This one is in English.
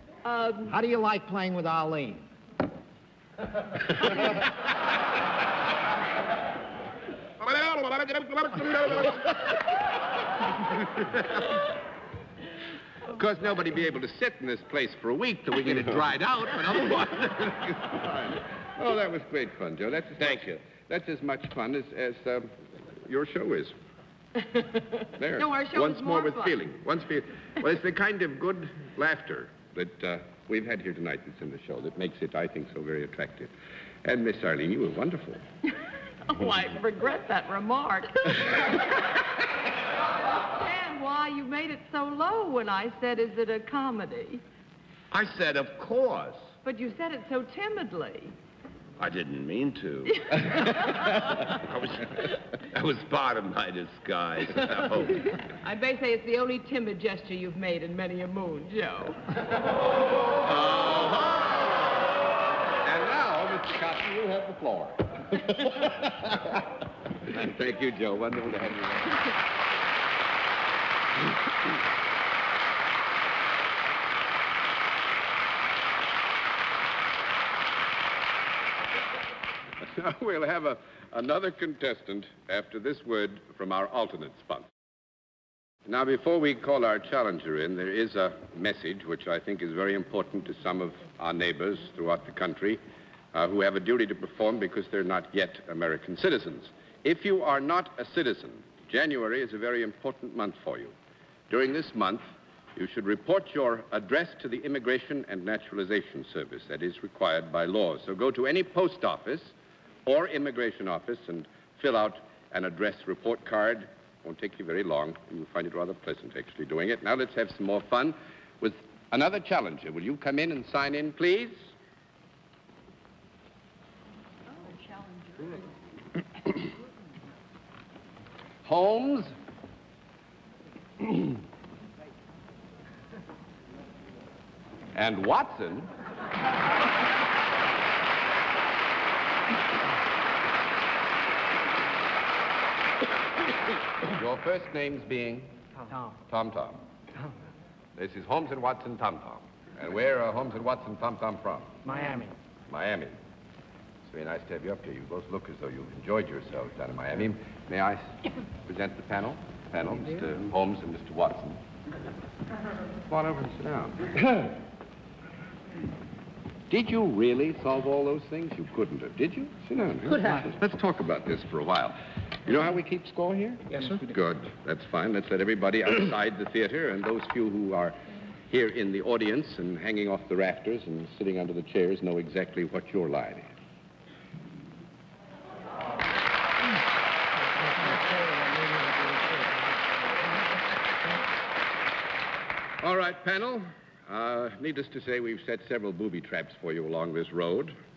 Um, How do you like playing with Arlene? Of course, nobody be able to sit in this place for a week till we get it dried out, but otherwise... oh, that was great fun, Joe. That's Thank much, you. That's as much fun as, as um, your show is. There. No, our show Once is more more with fun. feeling. Once feel. Well, it's the kind of good laughter that uh, we've had here tonight that's in the show that makes it, I think, so very attractive. And Miss Arlene, you were wonderful. oh, I regret that remark. and why you made it so low when I said, is it a comedy? I said, of course. But you said it so timidly. I didn't mean to. I was, that was part of my disguise. I hope. I may say it's the only timid gesture you've made in many a moon, Joe. Uh-huh. And now, Mr. Cotten, you have the floor. thank you, Joe. Wonderful to have you. we'll have a, another contestant after this word from our alternate sponsor. Now, before we call our challenger in, there is a message which I think is very important to some of our neighbors throughout the country uh, who have a duty to perform because they're not yet American citizens. If you are not a citizen, January is a very important month for you. During this month, you should report your address to the Immigration and Naturalization Service. That is required by law. So go to any post office or immigration office and fill out an address report card. Won't take you very long, and you'll find it rather pleasant actually doing it. Now let's have some more fun with another challenger. Will you come in and sign in, please? Oh, challenger. Holmes. and Watson. Your first names being? Tom. Tom Tom. Tom. This is Holmes and Watson Tom Tom. And where are Holmes and Watson Tom Tom from? Miami. Miami. It's very nice to have you up here. You both look as though you've enjoyed yourselves down in Miami. May I present the panel? Panel, Mr. Holmes and Mr. Watson. Come on over and sit down. Did you really solve all those things? You couldn't have, did you? Sit down. Could have. Let's talk about this for a while. You know how we keep score here? Yes, sir. Good. That's fine. Let's let everybody outside the theater and those few who are here in the audience and hanging off the rafters and sitting under the chairs know exactly what your line is. All right, panel. Uh, needless to say, we've set several booby traps for you along this road.